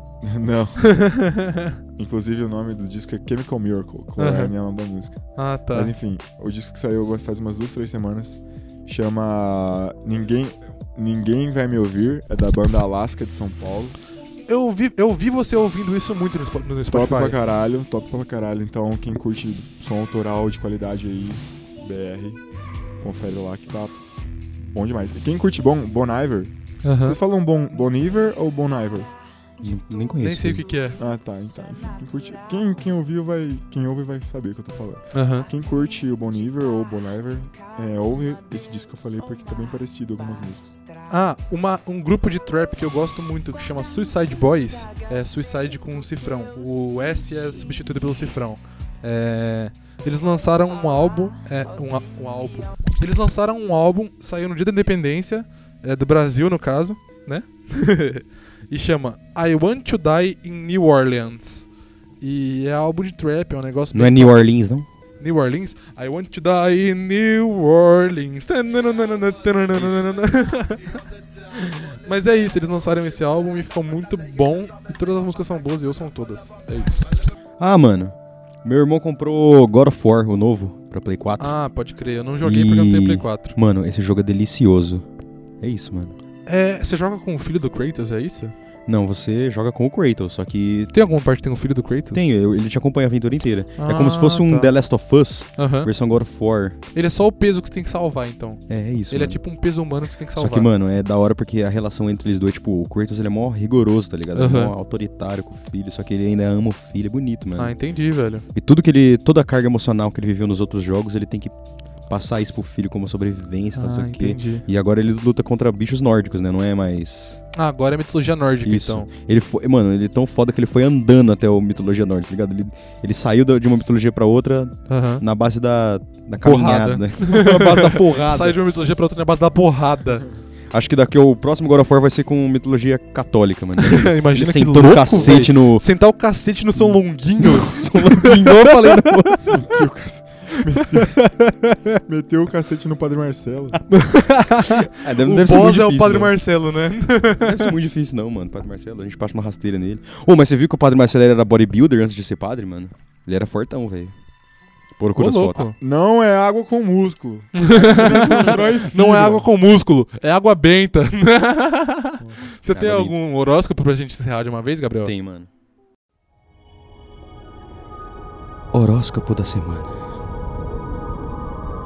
Não. Inclusive o nome do disco é Chemical Miracle. Chlorine é o nome da música. Ah, tá. Mas enfim, o disco que saiu faz umas duas, três semanas chama Ninguém, Ninguém Vai Me Ouvir. É da banda Alaska de São Paulo. Eu ouvi, eu ouvi você ouvindo isso muito no, Spo- no Top pra Spotify. caralho, top pra caralho. Então quem curte som autoral de qualidade aí, BR, confere lá que tá bom demais. E Quem curte bom, Bon Iver, Aham. Vocês falam bon, bon Iver ou Bon Iver? De- Nem conheço. Nem sei o que, que é. Ah, tá, então. enfim, quem, curte- quem, quem ouviu vai. Quem ouve vai saber o que eu tô falando. Aham. Quem curte o Bon Iver ou o Bon Iver, é, ouve esse disco que eu falei porque tá bem parecido algumas músicas. Ah, uma, um grupo de trap que eu gosto muito que chama Suicide Boys é Suicide com um cifrão. O S é substituído pelo cifrão. É, eles lançaram um álbum. É, um, á- um álbum. Eles lançaram um álbum, saiu no dia da independência, é, do Brasil no caso, né? e chama I Want to Die in New Orleans. E é álbum de trap, é um negócio Não bem é New Orleans, não? New Orleans. I want to die in New Orleans. Mas é isso, eles lançaram esse álbum e ficou muito bom. E todas as músicas são boas e eu são todas. É isso. Ah, mano. Meu irmão comprou God of War, o novo, pra Play 4. Ah, pode crer, eu não joguei porque eu não tenho Play 4. Mano, esse jogo é delicioso. É isso, mano. É, você joga com o filho do Kratos, é isso? Não, você joga com o Kratos, só que. Tem alguma parte que tem o filho do Kratos? Tem, eu- ele te acompanha a aventura inteira. é Ah, como se fosse um tá. The Last of Us, Aham. versão God of War. Ele é só o peso que você tem que salvar, então. É, é isso. Ele é mano. tipo um peso humano que você tem que Só salvar. que, mano, é da hora porque a relação entre eles dois, tipo, o Kratos ele é mó rigoroso, tá ligado? Ele é Aham. mó autoritário com o filho, só que ele ainda ama o filho, é bonito, mano. Ah, entendi, velho. E tudo que ele. toda a carga emocional que ele viveu nos outros jogos, ele tem que passar isso pro filho como sobrevivência, não sei Ah, o quê. entendi. E agora ele luta contra bichos nórdicos, né? Não é mais. Ah, agora é mitologia nórdica, Isso. então. Ele foi. Mano, ele é tão foda que ele foi andando até o mitologia nórdica, tá ligado? Ele, ele saiu da- de uma mitologia pra outra Aham. na base da. da Porrada. caminhada. né? na base da porrada. Sai de uma mitologia pra outra na base da porrada. Acho que daqui o próximo God of War vai ser com mitologia católica, mano. Ele Imagina que sentou louco, no cacete no. Sentar o cacete no São Longuinho. Xingou, eu falei, não. Meteu o cacete, meteu, meteu o cacete no Padre Marcelo. É, deve, o deve ser muito boss é o difícil, Padre mano. Marcelo, né? Deve ser muito difícil, não, mano. Padre Marcelo, a gente passa uma rasteira nele. Ô, mas você viu que o Padre Marcelo era bodybuilder antes de ser padre, mano? Ele era fortão, velho. Procura as fotos. Não é água com músculo. é Não é né? água com músculo, é água benta. Você tem Tá bonito. algum horóscopo pra gente encerrar de uma vez, Gabriel? Tem, mano. Horóscopo da semana.